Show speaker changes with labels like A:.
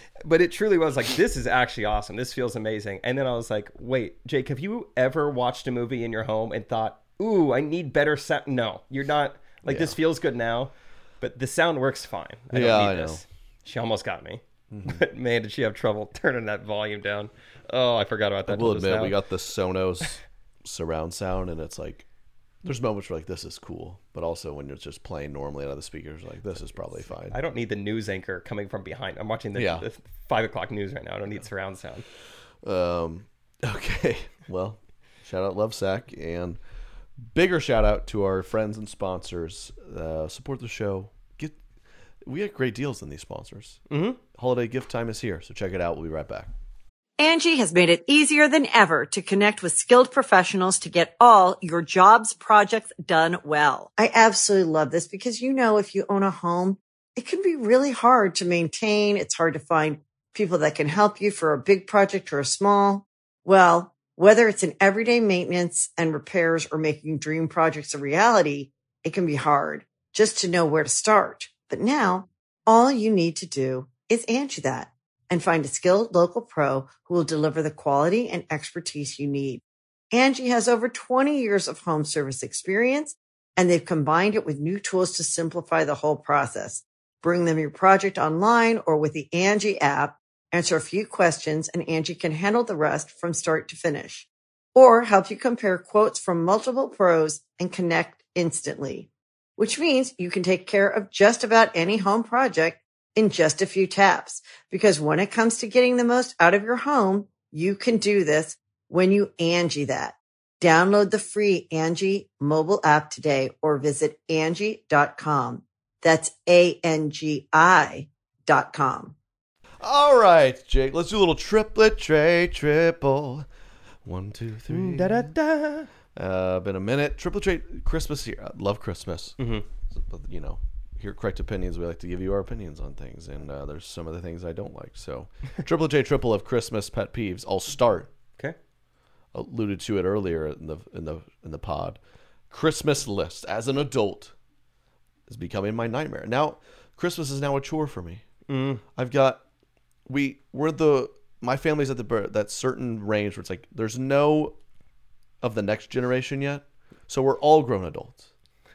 A: But it truly was like, this is actually awesome. This feels amazing. And then I was like, wait, Jake, have you ever watched a movie in your home and thought, ooh, I need better sound? No, you're not. Like, this feels good now, but the sound works fine. I don't
B: Yeah,
A: need
B: I Mm-hmm.
A: this. She almost got me. But man, did she have trouble turning that volume down? Oh, I forgot about that.
B: We'll
A: till just
B: admit
A: now.
B: we got the Sonos surround sound, and it's like there's moments where like this is cool, but also when it's just playing normally out of the speakers, like this is probably fine.
A: I don't need the news anchor coming from behind. I'm watching the,
B: Yeah.
A: the five o'clock news right now. I don't need surround sound.
B: Um, okay, well, shout out Lovesack and bigger shout out to our friends and sponsors. Uh, support the show. Get we get great deals on these sponsors. Mm-hmm. Holiday gift time is here, so check it out. We'll be right back.
C: Angie has made it easier than ever to connect with skilled professionals to get all your jobs projects done well. I absolutely love this because, you know, if you own a home, it can be really hard to maintain. It's hard to find people that can help you for a big project or a small. Well, whether it's in everyday maintenance and repairs or making dream projects a reality, it can be hard just to know where to start. But now all you need to do is Angie that and find a skilled local pro who will deliver the quality and expertise you need. Angie has over 20 years of home service experience and they've combined it with new tools to simplify the whole process. Bring them your project online or with the Angie app, answer a few questions and Angie can handle the rest from start to finish. or help you compare quotes from multiple pros and connect instantly, which means you can take care of just about any home project in just a few taps. Because when it comes to getting the most out of your home, you can do this when you Angie that. Download the free Angie mobile app today or visit Angie.com. That's A-N-G-I dot com.
B: All right, Jake. Let's do a little triplet tray triple. One, two, three.
A: Da da da.
B: Uh, been a minute. Triple tray Christmas here. I love Christmas. Mm-hmm. But you know, here at correct opinions. We like to give you our opinions on things, and uh, there's some of the things I don't like. So, triple J triple of Christmas pet peeves. I'll start.
A: Okay.
B: Alluded to it earlier in the in the in the pod. Christmas list as an adult is becoming my nightmare. Now, Christmas is now a chore for me. I've got we we're the my family's at the bir- that certain range where it's like there's no of the next generation yet, so we're all grown adults.